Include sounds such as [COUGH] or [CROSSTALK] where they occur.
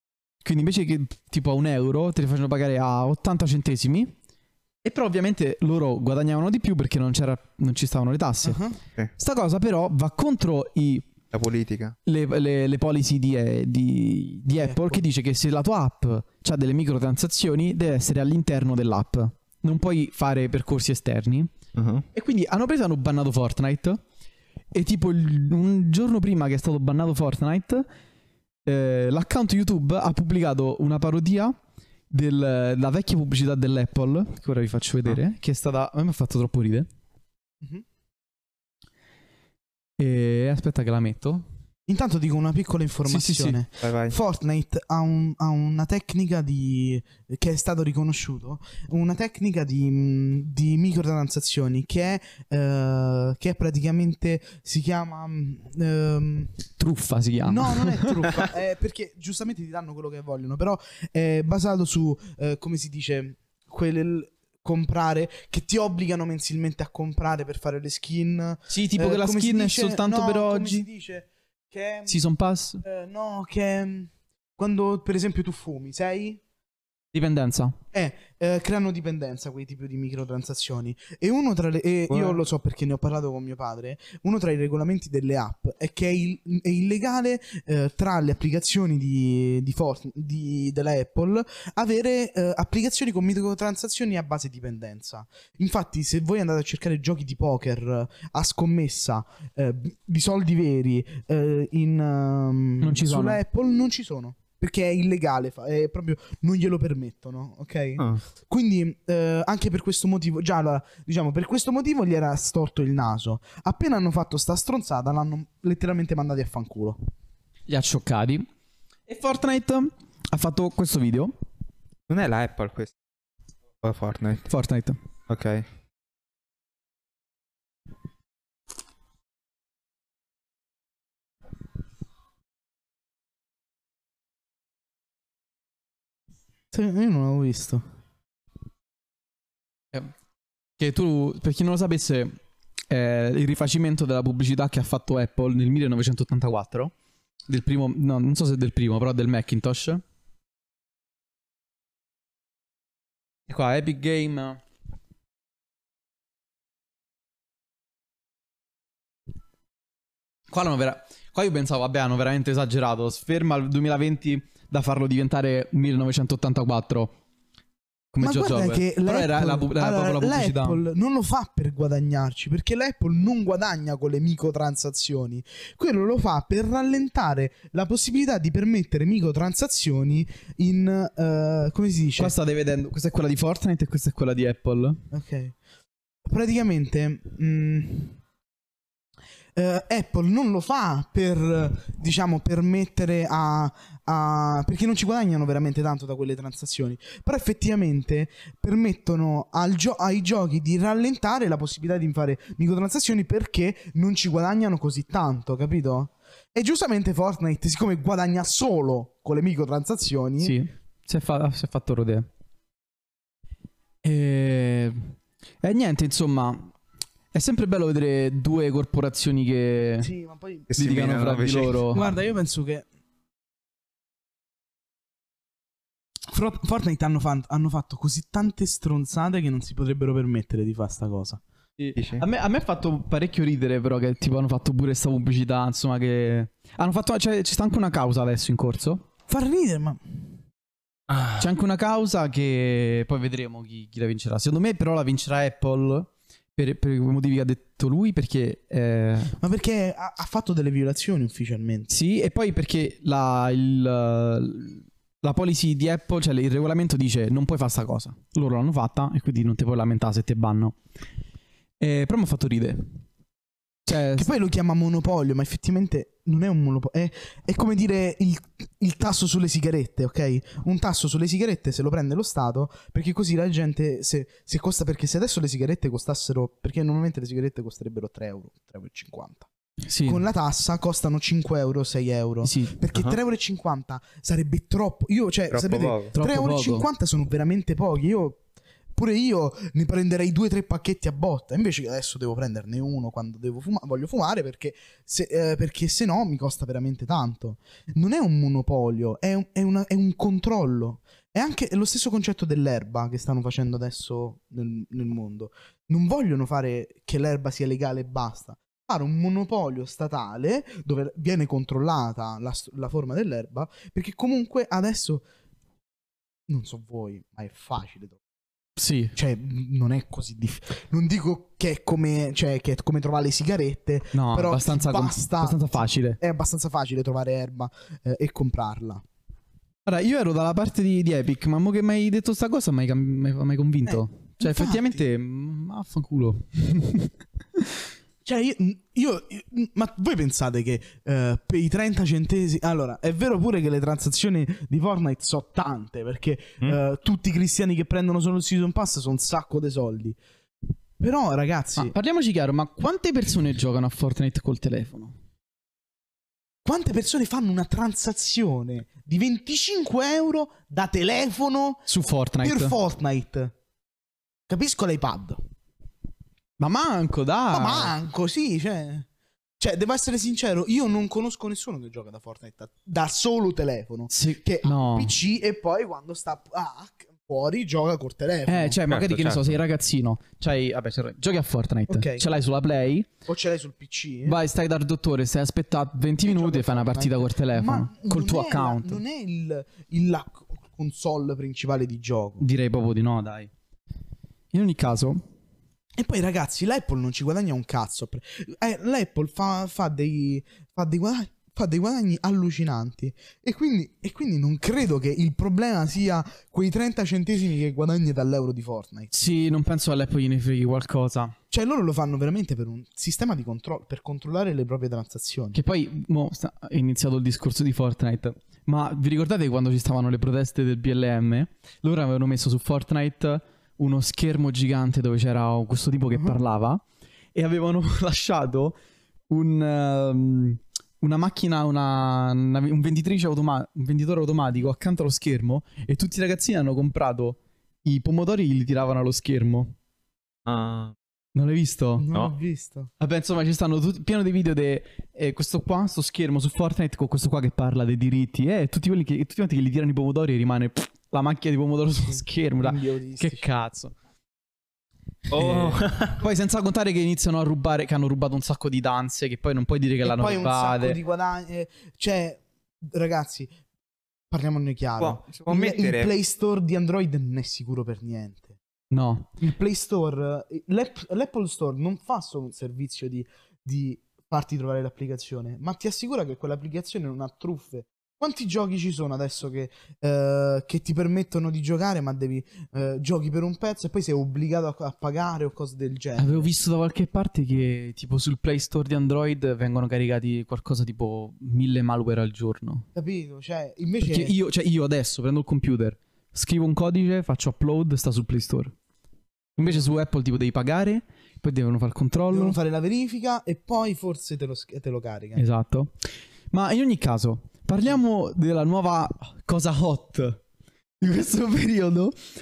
Quindi invece che tipo a un euro te le facevano pagare a 80 centesimi. E però ovviamente loro guadagnavano di più perché non, c'era, non ci stavano le tasse. Ah. Uh-huh. Sta cosa però va contro i La politica. le, le- le policy di, eh, di- di Apple, che dice che se la tua app ha delle microtransazioni deve essere all'interno dell'app, non puoi fare percorsi esterni. E quindi hanno preso e hanno bannato Fortnite. E tipo il- un giorno prima che è stato bannato Fortnite, eh, l'account YouTube ha pubblicato una parodia del- della vecchia pubblicità dell'Apple, che ora vi faccio Ah. vedere, che è stata... A me mi ha fatto troppo ridere. Mhm. E aspetta che la metto. Intanto dico una piccola informazione. Sì, sì, sì. Vai, vai. Fortnite ha, un- ha una tecnica di. che è stato riconosciuto. Una tecnica di, mh, di microtransazioni che è. eh, che è praticamente. si chiama. mh, ehm, Truffa si chiama. No, [LAUGHS] non è truffa. eh, perché giustamente ti danno quello che vogliono. Però è basato su. eh, come si dice. quel- comprare, che ti obbligano mensilmente a comprare per fare le skin. Sì, tipo Eh, che la come si skin è dice- soltanto no, per come oggi. si dice? Che- Season pass? eh, no, che mm, quando per esempio tu fumi, sei? Dipendenza. Eh, creano dipendenza quei tipi di microtransazioni. E uno tra le. e io Eh. lo so perché ne ho parlato con mio padre. Uno tra i regolamenti delle app è che è, il- è illegale eh, tra le applicazioni di, di Fort- di- della Apple avere eh, applicazioni con microtransazioni a base dipendenza. Infatti, se voi andate a cercare giochi di poker eh, a scommessa eh, di soldi veri eh, in, ehm, Non ci sulla sono. Apple, non ci sono. Perché è illegale, fa- è proprio non glielo permettono, ok? Ah. Quindi eh, anche per questo motivo, già allora, diciamo, per questo motivo gli era storto il naso. Appena hanno fatto sta stronzata, l'hanno letteralmente mandati a fanculo. Li ha scioccati. E Fortnite ha fatto questo video. Non è la Apple questo. O è Fortnite. Fortnite. Ok. io non l'avevo visto. Che tu, per chi non lo sapesse, è Eh, il rifacimento della pubblicità che ha fatto Apple nel 1984. Del primo, no, non so se del primo, però del Macintosh. E qua Epic Game. Qua, l'hanno vera- qua io pensavo, vabbè, hanno veramente esagerato. Sferma il 2020 da farlo diventare 1984. Come Ma Joe guarda Jobber. che eh, Però era, la, pu- l'Apple- era proprio allora, la pubblicità. l'Apple non lo fa per guadagnarci, perché l'Apple non guadagna con le microtransazioni. Quello lo fa per rallentare la possibilità di permettere microtransazioni in... eh, come si dice? Qua state vedendo, questa è quella di Fortnite e questa è quella di Apple. Ok. Praticamente mh, eh, Apple non lo fa per diciamo permettere a, a- perché non ci guadagnano veramente tanto da quelle transazioni, però effettivamente permettono al gio- ai giochi di rallentare la possibilità di fare microtransazioni perché non ci guadagnano così tanto, capito? E giustamente Fortnite, siccome guadagna solo con le microtransazioni, Sì, si è, fa- ah, si è fatto rodè. E... e niente, insomma, è sempre bello vedere due corporazioni che Sì, ma poi Che si litigano menano fra di vicini. loro. Guarda, io penso che. Fro- Fortnite hanno, fan- hanno fatto così tante stronzate che non si potrebbero permettere di fare sta cosa. Dici? A me, a me ha fatto parecchio ridere, però, che tipo hanno fatto pure sta pubblicità. Insomma, che hanno fatto. Cioè, ci sta anche una causa adesso in corso. Fa ridere, ma. C'è anche una causa che poi vedremo chi, chi la vincerà. Secondo me, però, la vincerà Apple. Per, per i motivi che ha detto lui, perché eh, Ma perché ha, ha fatto delle violazioni ufficialmente? Sì, e poi perché la, il, eh, la policy di Apple, cioè il regolamento dice non puoi fare sta cosa. Loro l'hanno fatta e quindi non ti puoi lamentare se ti banno. Eh, però mi ha fatto ridere. Cioè, Che poi lo chiama monopolio, ma effettivamente non è un monopolio. È, è come dire il, il tasso sulle sigarette, ok? Un tasso sulle sigarette se lo prende lo Stato, perché così la gente. Se, se costa, perché se adesso le sigarette costassero. Perché normalmente le sigarette costerebbero 3 euro, 3,50 euro. sì, con la tassa costano 5 euro, 6 euro. sì, Perché Ah. 3,50 euro sarebbe troppo. Io, cioè, Troppo sapete, poco. 3,50 troppo poco. sono veramente pochi. Io, pure io, ne prenderei 2-3 pacchetti a botta. Invece adesso devo prenderne uno quando devo fuma- voglio fumare perché se, eh, perché se no mi costa veramente tanto. Non è un monopolio, è un, è una- è un controllo. È anche lo stesso concetto dell'erba che stanno facendo adesso nel- nel mondo. Non vogliono fare che l'erba sia legale e basta fare un monopolio statale dove viene controllata la, s- la forma dell'erba, perché comunque adesso non so voi, ma è facile. tro- sì. Cioè, n- non è così difficile. Non dico che è come, cioè, che è come trovare le sigarette, No, Però abbastanza, com- basta- abbastanza facile. è abbastanza facile trovare erba eh, e comprarla. Allora, io ero dalla parte di, di Epic, ma mo che mi hai detto sta cosa mi hai cam- mi hai mi hai convinto. cioè, Eh, infatti. effettivamente, mm, [LAUGHS] affanculo. Cioè, io, io- io- ma voi pensate che eh, per i 30 centesimi. Allora, è vero pure che le transazioni di Fortnite sono tante, perché Mm. eh, tutti i cristiani che prendono solo il season pass sono un sacco di soldi. Però, ragazzi, Ma parliamoci chiaro, ma quante persone giocano a Fortnite col telefono? quante persone fanno una transazione di 25 euro da telefono Su Fortnite. per Fortnite? Capisco l'iPad. Ma manco, dai. Ma manco, sì, cioè... Cioè, devo essere sincero, io non conosco nessuno che gioca da Fortnite da- da solo telefono. Sì, Che no. PC e poi quando sta ah, fuori gioca col telefono. Eh, cioè, magari che ne so, certo. sei ragazzino, c'hai, vabbè, c'hai- giochi a Fortnite, Ok. ce l'hai sulla Play, O ce l'hai sul PC. vai, stai dal dottore, stai aspettato 20 minuti e fai una partita col telefono, col non tuo è la- account. non è il, il- la console principale di gioco. Direi proprio di no, dai. In ogni caso, E poi ragazzi, l'Apple non ci guadagna un cazzo. Eh, L'Apple fa, fa dei, fa, dei guadagni, fa dei guadagni allucinanti. E quindi, e quindi non credo che il problema sia quei 30 centesimi che guadagni dall'euro di Fortnite. sì, non penso all'Apple gliene freghi qualcosa. Cioè loro lo fanno veramente per un sistema di controllo, per controllare le proprie transazioni. Che poi, mo, sta- è iniziato il discorso di Fortnite. Ma vi ricordate quando ci stavano le proteste del BLM? Loro avevano messo su Fortnite uno schermo gigante dove c'era questo tipo che Mhm. parlava e avevano [LAUGHS] lasciato un, ehm, una macchina, una, una- un, venditrice automa- un venditore automatico accanto allo schermo e tutti i ragazzini hanno comprato i pomodori e li tiravano allo schermo. Ah, Non l'hai visto? non no. ho visto. Vabbè, insomma, ci stanno tutti, pieno di video di questo qua, sto schermo su Fortnite con questo qua che parla dei diritti. E tutti quelli che, tutti quanti che gli tirano i pomodori e rimane pff, la macchia di pomodoro sullo schermo. dai. Quindi Che autistici. cazzo. Oh. [LAUGHS] Poi senza contare che iniziano a rubare, che hanno rubato un sacco di danze, che poi non puoi dire che E l'hanno poi un rubate. sacco di guadagni. eh, Cioè, ragazzi, parliamone chiaro. Può- si può il, mettere- il Play Store di Android non è sicuro per niente. No, Il Play Store, eh, l'App- l'Apple Store non fa solo un servizio di, di farti trovare l'applicazione, ma ti assicura che quell'applicazione non ha truffe. Quanti giochi ci sono adesso che, eh, che ti permettono di giocare, ma devi eh, giochi per un pezzo e poi sei obbligato a, a pagare o cose del genere? avevo visto da qualche parte che tipo sul Play Store di Android vengono caricati qualcosa tipo mille malware al giorno. Capito? Cioè, invece Eh, Perché io, cioè io adesso prendo il computer, scrivo un codice, faccio upload, sta sul Play Store. Invece su Apple tipo devi pagare, poi devono fare il controllo. devono fare la verifica e poi forse te lo, sch- te lo carica. Esatto. Ma in ogni caso, parliamo della nuova cosa hot di questo [LAUGHS] periodo,